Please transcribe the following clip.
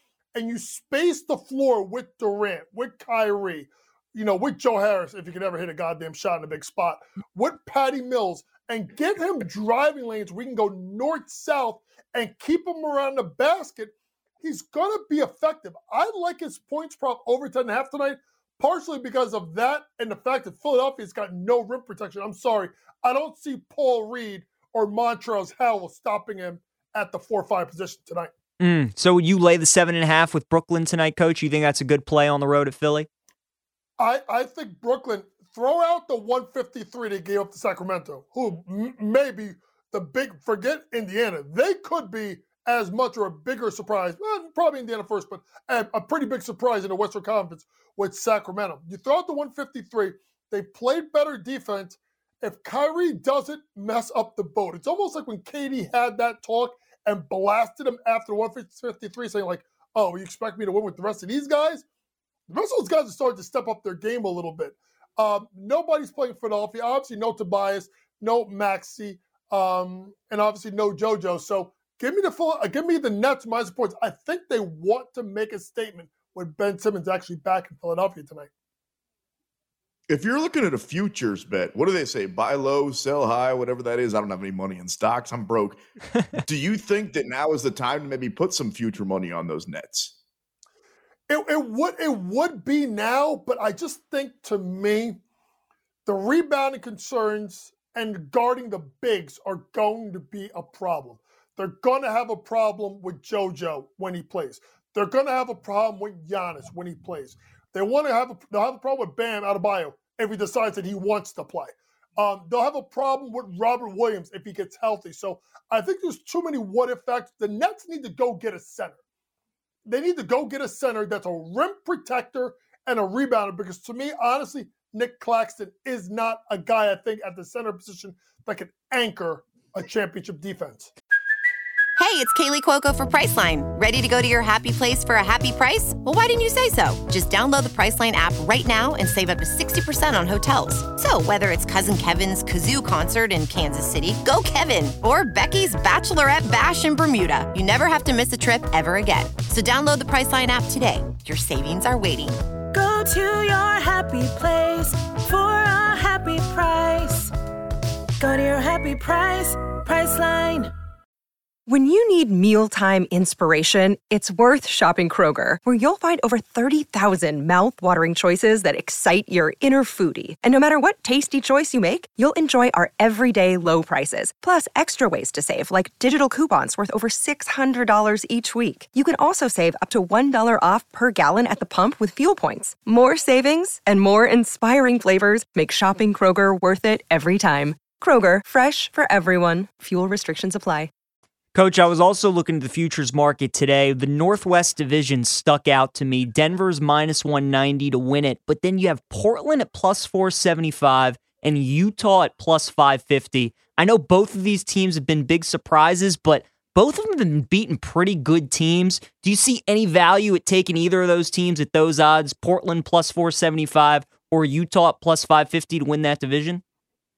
and you space the floor with Durant, with Kyrie, you know, with Joe Harris, if you could ever hit a goddamn shot in a big spot, with Patty Mills, and get him driving lanes we can go north south and keep him around the basket he's going to be effective. I like his points prop over 10 and a half tonight, partially because of that and the fact that Philadelphia's got no rim protection. I'm sorry. I don't see Paul Reed or Montrezl Harrell stopping him at the 4 5 position tonight. Mm, so you lay the seven and a half with Brooklyn tonight, coach? You think that's a good play on the road at Philly? I, I think Brooklyn, throw out the 153 they gave up to Sacramento, who m- maybe the big, forget Indiana. They could be as much or a bigger surprise, well, probably Indiana first, but a, a, pretty big surprise in the Western Conference with Sacramento. You throw out the 153, they played better defense. If Kyrie doesn't mess up the boat, it's almost like when KD had that talk and blasted him after 153, saying, like, oh, you expect me to win with the rest of these guys? The rest of those guys are starting to step up their game a little bit. Um, nobody's playing Philadelphia. Obviously, no Tobias, no Maxey, um, and obviously no JoJo. So Give me the full. Uh, give me the Nets minus points. I think they want to make a statement with Ben Simmons actually back in Philadelphia tonight. If you're looking at a futures bet, what do they say? Buy low, sell high, whatever that is. I don't have any money in stocks. I'm broke. do you think that now is the time to maybe put some future money on those Nets? It, it would it would be now, but I just think to me, the rebounding concerns and guarding the bigs are going to be a problem. They're going to have a problem with JoJo when he plays. They're going to have a problem with Giannis when he plays. They want to have a, they'll have a problem with Bam Adebayo if he decides that he wants to play. Um, they'll have a problem with Robert Williams if he gets healthy. So I think there's too many what if factors. The Nets need to go get a center. They need to go get a center that's a rim protector and a rebounder because to me, honestly, Nick Claxton is not a guy I think at the center position that can anchor a championship defense. Hey, it's Kaley Cuoco for Priceline. Ready to go to your happy place for a happy price? Well, why didn't you say so? Just download the Priceline app right now and save up to 60% on hotels. So, whether it's Cousin Kevin's Kazoo concert in Kansas City, go Kevin, or Becky's Bachelorette Bash in Bermuda, you never have to miss a trip ever again. So, download the Priceline app today. Your savings are waiting. Go to your happy place for a happy price. Go to your happy price, Priceline. When you need mealtime inspiration, it's worth shopping Kroger, where you'll find over 30,000 mouthwatering choices that excite your inner foodie. And no matter what tasty choice you make, you'll enjoy our everyday low prices, plus extra ways to save, like digital coupons worth over $600 each week. You can also save up to $1 off per gallon at the pump with fuel points. More savings and more inspiring flavors make shopping Kroger worth it every time. Kroger, fresh for everyone. Fuel restrictions apply. Coach, I was also looking at the futures market today. The Northwest Division stuck out to me. Denver's minus 190 to win it, but then you have Portland at plus 475 and Utah at plus 550. I know both of these teams have been big surprises, but both of them have been beating pretty good teams. Do you see any value at taking either of those teams at those odds? Portland plus 475 or Utah at plus 550 to win that division?